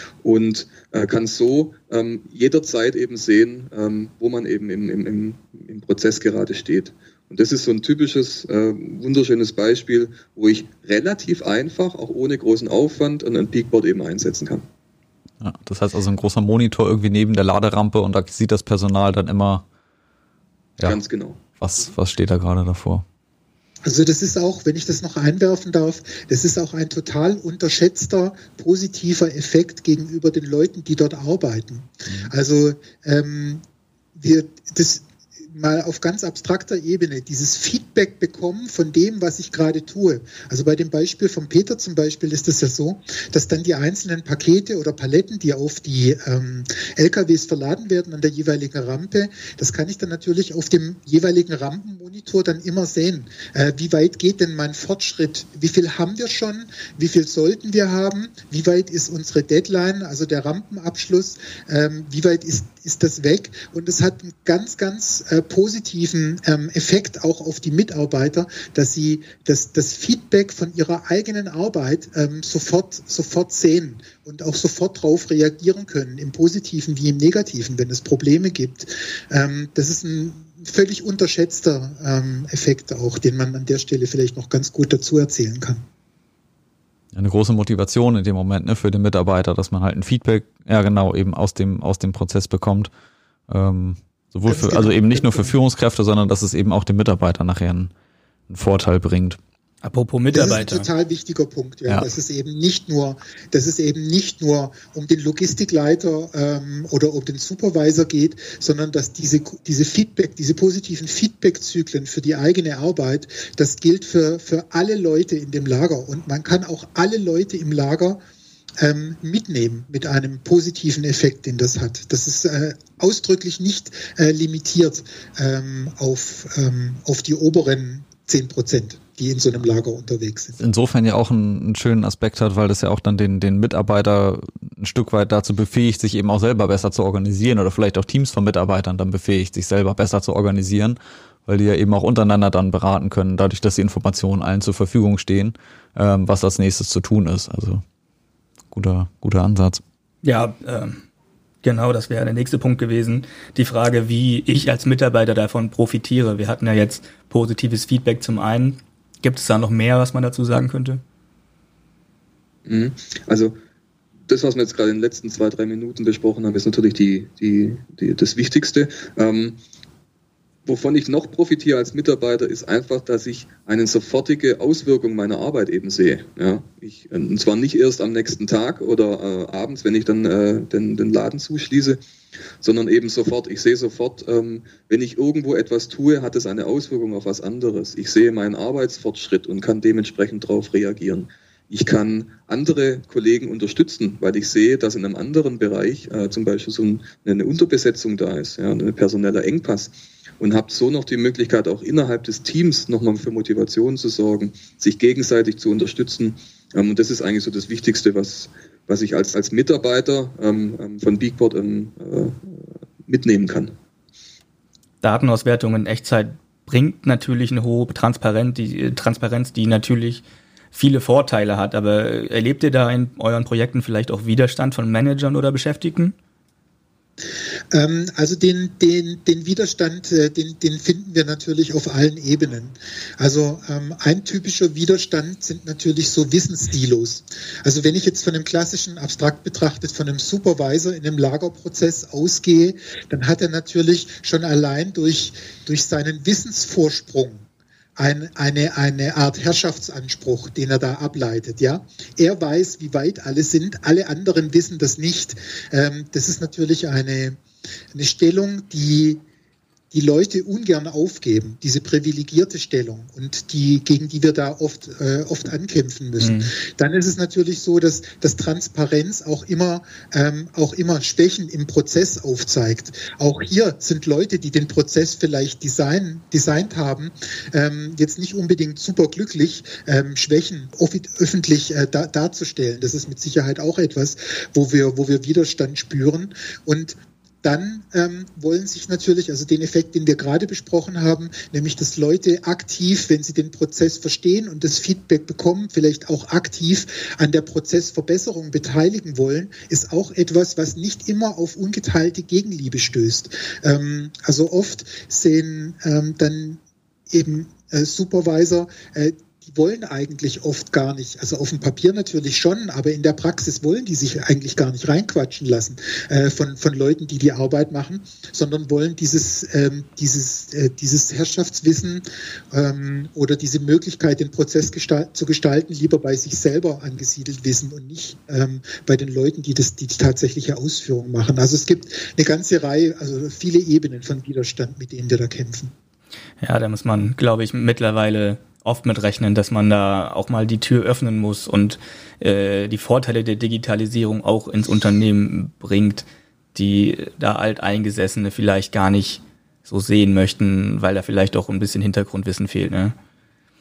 und äh, kann so ähm, jederzeit eben sehen, ähm, wo man eben im, im, im, Prozess gerade steht. Und das ist so ein typisches, äh, wunderschönes Beispiel, wo ich relativ einfach, auch ohne großen Aufwand, ein Peakboard eben einsetzen kann. Ja, das heißt also ein großer Monitor irgendwie neben der Laderampe und da sieht das Personal dann immer. Ja, Ganz genau. Was, was steht da gerade davor? Also das ist auch, wenn ich das noch einwerfen darf, das ist auch ein total unterschätzter positiver Effekt gegenüber den Leuten, die dort arbeiten. Mhm. Also ähm, wir, das, mal auf ganz abstrakter Ebene dieses Feedback bekommen von dem, was ich gerade tue. Also bei dem Beispiel von Peter zum Beispiel ist es ja so, dass dann die einzelnen Pakete oder Paletten, die auf die ähm, LKWs verladen werden an der jeweiligen Rampe, das kann ich dann natürlich auf dem jeweiligen Rampenmonitor dann immer sehen. Äh, wie weit geht denn mein Fortschritt? Wie viel haben wir schon? Wie viel sollten wir haben? Wie weit ist unsere Deadline, also der Rampenabschluss? Ähm, wie weit ist, ist das weg? Und es hat einen ganz, ganz äh, positiven ähm, Effekt auch auf die Mitarbeiter, dass sie das, das Feedback von ihrer eigenen Arbeit ähm, sofort, sofort sehen und auch sofort darauf reagieren können, im Positiven wie im Negativen, wenn es Probleme gibt. Ähm, das ist ein völlig unterschätzter ähm, Effekt auch, den man an der Stelle vielleicht noch ganz gut dazu erzählen kann eine große Motivation in dem Moment ne, für den Mitarbeiter, dass man halt ein Feedback, ja genau, eben aus dem, aus dem Prozess bekommt. Ähm, Sowohl für, also eben nicht nur für Führungskräfte, sondern dass es eben auch den Mitarbeitern nachher einen, einen Vorteil bringt. Apropos Mitarbeiter. Das ist ein total wichtiger Punkt, ja. ja. Das ist eben nicht nur, dass es eben nicht nur um den Logistikleiter ähm, oder um den Supervisor geht, sondern dass diese, diese Feedback, diese positiven Feedback-Zyklen für die eigene Arbeit, das gilt für, für alle Leute in dem Lager. Und man kann auch alle Leute im Lager ähm, mitnehmen mit einem positiven Effekt, den das hat. Das ist äh, ausdrücklich nicht äh, limitiert ähm, auf, ähm, auf die oberen 10 Prozent die in so einem Lager unterwegs sind. Insofern ja auch einen, einen, schönen Aspekt hat, weil das ja auch dann den, den Mitarbeiter ein Stück weit dazu befähigt, sich eben auch selber besser zu organisieren oder vielleicht auch Teams von Mitarbeitern dann befähigt, sich selber besser zu organisieren, weil die ja eben auch untereinander dann beraten können, dadurch, dass die Informationen allen zur Verfügung stehen, ähm, was als nächstes zu tun ist. Also guter, guter Ansatz. Ja, äh, genau, das wäre der nächste Punkt gewesen. Die Frage, wie ich als Mitarbeiter davon profitiere. Wir hatten ja jetzt positives Feedback zum einen. Gibt es da noch mehr, was man dazu sagen könnte? Mhm. Also das, was wir jetzt gerade in den letzten zwei, drei Minuten besprochen haben, ist natürlich die, die, die das Wichtigste. Ähm, Wovon ich noch profitiere als Mitarbeiter, ist einfach, dass ich eine sofortige Auswirkung meiner Arbeit eben sehe. Ja, ich, und zwar nicht erst am nächsten Tag oder äh, abends, wenn ich dann äh, den, den Laden zuschließe, sondern eben sofort. Ich sehe sofort, ähm, wenn ich irgendwo etwas tue, hat es eine Auswirkung auf was anderes. Ich sehe meinen Arbeitsfortschritt und kann dementsprechend darauf reagieren. Ich kann andere Kollegen unterstützen, weil ich sehe, dass in einem anderen Bereich äh, zum Beispiel so ein, eine Unterbesetzung da ist, ja, ein personeller Engpass und habt so noch die Möglichkeit, auch innerhalb des Teams nochmal für Motivation zu sorgen, sich gegenseitig zu unterstützen. Ähm, und das ist eigentlich so das Wichtigste, was, was ich als, als Mitarbeiter ähm, ähm von Beakboard ähm, äh, mitnehmen kann. Datenauswertung in Echtzeit bringt natürlich eine hohe Transparenz, die, äh, Transparenz, die natürlich viele Vorteile hat. Aber erlebt ihr da in euren Projekten vielleicht auch Widerstand von Managern oder Beschäftigten? Ähm, also den, den, den Widerstand, äh, den, den finden wir natürlich auf allen Ebenen. Also ähm, ein typischer Widerstand sind natürlich so Wissensstilos. Also wenn ich jetzt von einem klassischen, abstrakt betrachtet, von einem Supervisor in einem Lagerprozess ausgehe, dann hat er natürlich schon allein durch, durch seinen Wissensvorsprung ein, eine, eine Art Herrschaftsanspruch, den er da ableitet. Ja, er weiß, wie weit alle sind, alle anderen wissen das nicht. Ähm, das ist natürlich eine, eine Stellung, die die Leute ungern aufgeben, diese privilegierte Stellung und die, gegen die wir da oft, äh, oft ankämpfen müssen. Mhm. Dann ist es natürlich so, dass, dass Transparenz auch immer, ähm, auch immer Schwächen im Prozess aufzeigt. Auch hier sind Leute, die den Prozess vielleicht design, designt haben, ähm, jetzt nicht unbedingt super glücklich, ähm, Schwächen öffentlich äh, da, darzustellen. Das ist mit Sicherheit auch etwas, wo wir, wo wir Widerstand spüren. Und dann ähm, wollen sich natürlich, also den Effekt, den wir gerade besprochen haben, nämlich dass Leute aktiv, wenn sie den Prozess verstehen und das Feedback bekommen, vielleicht auch aktiv an der Prozessverbesserung beteiligen wollen, ist auch etwas, was nicht immer auf ungeteilte Gegenliebe stößt. Ähm, also oft sehen ähm, dann eben äh, Supervisor äh, die wollen eigentlich oft gar nicht, also auf dem Papier natürlich schon, aber in der Praxis wollen die sich eigentlich gar nicht reinquatschen lassen äh, von, von Leuten, die die Arbeit machen, sondern wollen dieses, ähm, dieses, äh, dieses Herrschaftswissen ähm, oder diese Möglichkeit, den Prozess gestal zu gestalten, lieber bei sich selber angesiedelt wissen und nicht ähm, bei den Leuten, die das, die, die tatsächliche Ausführung machen. Also es gibt eine ganze Reihe, also viele Ebenen von Widerstand, mit denen wir da kämpfen. Ja, da muss man, glaube ich, mittlerweile oft mit rechnen, dass man da auch mal die Tür öffnen muss und äh, die Vorteile der Digitalisierung auch ins Unternehmen bringt, die da alteingesessene vielleicht gar nicht so sehen möchten, weil da vielleicht auch ein bisschen Hintergrundwissen fehlt. Ne?